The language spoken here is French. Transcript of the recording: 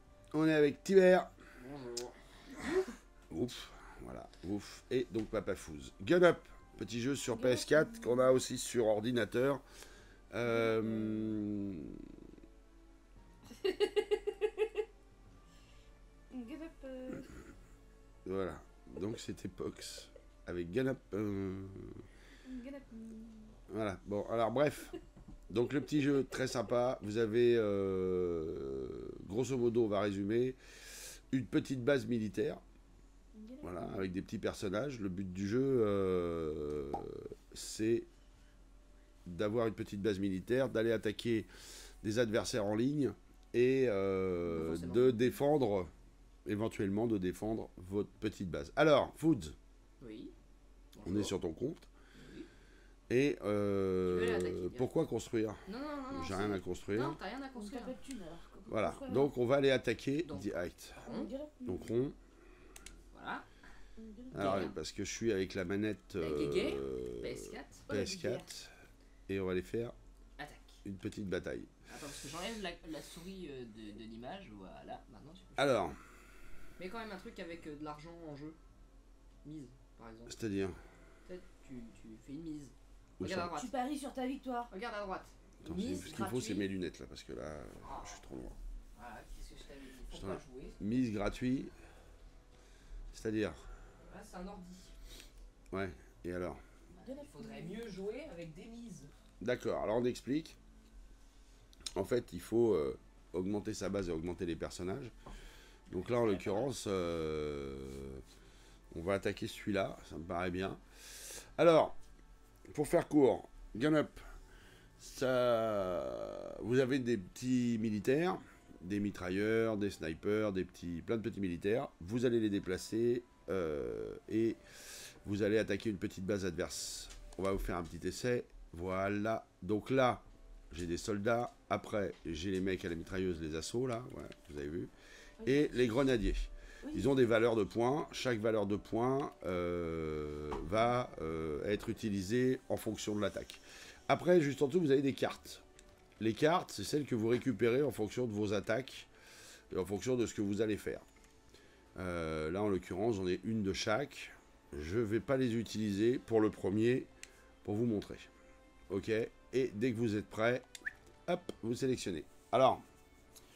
On est avec Tiber. Bonjour. Ouf, voilà, ouf. Et donc Papa Fouz. Gun Up, petit jeu sur Gun Up. PS4 qu'on a aussi sur ordinateur. Euh, up, euh, voilà, donc c'était Pox avec Gun Up. euh. Voilà, bon, alors bref. Donc le petit jeu, très sympa. Vous avez, euh, grosso modo, on va résumer, une petite base militaire, voilà, avec des petits personnages. Le but du jeu, euh, c'est d'avoir une petite base militaire, d'aller attaquer des adversaires en ligne et euh, de défendre, éventuellement, de défendre votre petite base. Alors, Foods, Oui. on Bonjour. est sur ton compte. Oui. Et euh, direct. pourquoi construire? Non, non, non. non, J'ai rien à construire. Non, t'as rien à On construire. Thune alors. Voilà, donc on va aller attaquer Donc. direct. Rond. Up. Donc rond, Voilà. Alors, Guerre. parce que je suis avec la manette La euh, guégué, PS4. PS4 et on va aller faire Attaque. une petite bataille. Attends, parce que j'enlève la, la souris euh, de, de l'image. Voilà, maintenant tu peux. Alors, Mais quand même un truc avec euh, de l'argent en jeu. Mise, par exemple. c'est-à-dire, Peut-être tu, tu fais une mise. Où Regarde ça à droite. Tu paries sur ta victoire. Regarde à droite. Attends, mise ce qu'il faut c'est mes lunettes là, parce que là, Ah. je suis trop loin. Voilà, qu'est-ce que je t'avais dit? Faut Putain. pas jouer. Mise gratuit, c'est-à-dire, Là, c'est un ordi. ouais, et alors? Up. Il faudrait mieux jouer avec des mises. D'accord, alors on explique. En fait, il faut euh, augmenter sa base et augmenter les personnages. Donc là, en l'occurrence, euh, on va attaquer celui-là, ça me paraît bien. Alors, pour faire court, Gun Up, ça, vous avez des petits militaires, des mitrailleurs, des snipers, des petits, plein de petits militaires. Vous allez les déplacer euh, et vous allez attaquer une petite base adverse. On va vous faire un petit essai. Voilà. Donc là, j'ai des soldats. Après, j'ai les mecs à la mitrailleuse, les assauts, là. Vous avez vu. Et les grenadiers. Ils ont des valeurs de points. Chaque valeur de points euh, va euh, être utilisée en fonction de l'attaque. Après, juste en dessous, vous avez des cartes. Les cartes, c'est celles que vous récupérez en fonction de vos attaques et en fonction de ce que vous allez faire. Euh, là, en l'occurrence, j'en ai une de chaque. Je vais pas les utiliser pour le premier, pour vous montrer. Ok Et dès que vous êtes prêt, hop, vous sélectionnez. Alors,